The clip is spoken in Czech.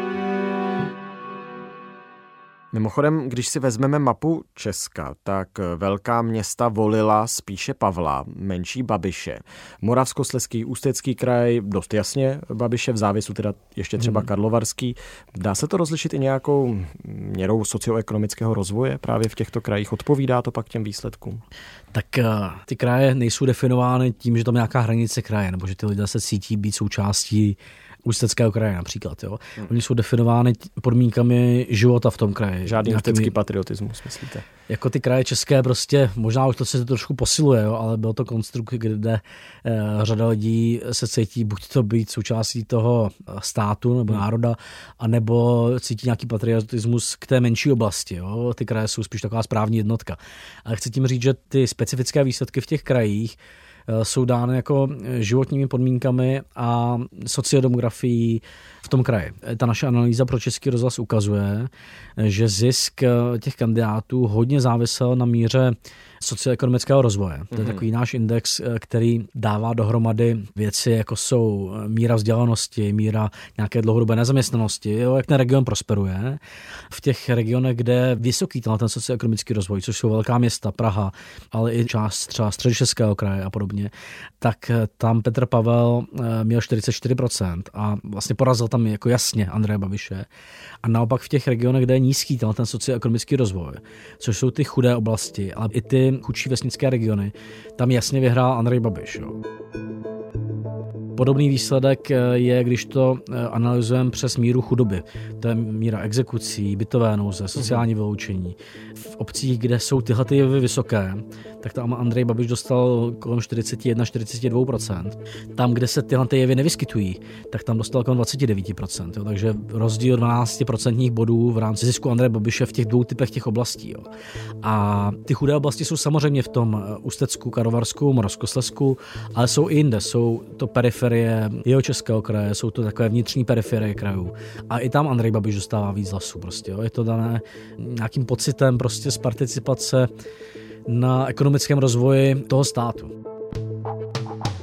Mimochodem, když si vezmeme mapu Česka, tak velká města volila spíše Pavla, menší Babiše. Moravskosleský, Ústecký kraj, dost jasně Babiše, v závisu teda ještě třeba hmm. Karlovarský. Dá se to rozlišit i nějakou měrou socioekonomického rozvoje právě v těchto krajích? Odpovídá to pak těm výsledkům? Tak eh, ty kraje nejsou definovány tím, že tam nějaká hranice kraje, nebo že ty lidé se cítí být součástí Ústeckého kraje například. Jo. Hmm. Oni jsou definovány podmínkami života v tom kraji. Žádný nějakými, ústecký patriotismus, myslíte? Jako ty kraje české prostě, možná už to se trošku posiluje, jo, ale byl to konstrukt, kde eh, řada lidí se cítí buď to být součástí toho státu nebo hmm. národa, anebo cítí nějaký patriotismus k té menší oblasti. Jo. Ty kraje jsou spíš taková správní jednotka. Ale chci tím říct, že ty specifické výsledky v těch krajích Eh, jsou dány jako eh, životními podmínkami a sociodemografií v tom kraji. Eh, ta naše analýza pro Český rozhlas ukazuje, že zisk těch kandidátů hodně závisel na míře socioekonomického rozvoje. To je mm-hmm. takový náš index, který dává dohromady věci, jako jsou míra vzdělanosti, míra nějaké dlouhodobé nezaměstnanosti, jo, jak ten region prosperuje. V těch regionech, kde je vysoký ten socioekonomický rozvoj, což jsou velká města, Praha, ale i část třeba středočeského kraje a podobně, tak tam Petr Pavel měl 44% a vlastně porazil tam jako jasně Andreje Babiše. A naopak v těch regionech, kde je nízký ten socioekonomický rozvoj, což jsou ty chudé oblasti, ale i ty chudší vesnické regiony, tam jasně vyhrál Andrej Babiš. Jo. Podobný výsledek eh, je, když to eh, analyzujeme přes míru chudoby. To je míra exekucí, bytové nouze, sociální vyloučení. V obcích, kde jsou tyhle ty jevy vysoké, tak tam Andrej Babiš dostal kolem 41-42%. Tam, kde se tyhle ty jevy nevyskytují, tak tam dostal kolem 29%. Jo. Takže rozdíl 12% bodů v rámci zisku Andreje Babiše v těch dvou typech těch oblastí. Jo. A ty chudé oblasti jsou samozřejmě v tom eh, Ústecku, Karovarsku, Moravskoslesku, ale jsou i jinde. Jsou to periferie jeho českého kraje, jsou to takové vnitřní periferie krajů. A i tam Andrej Babiš dostává víc hlasů. Prostě, jo. Je to dané nějakým pocitem prostě z participace na ekonomickém rozvoji toho státu.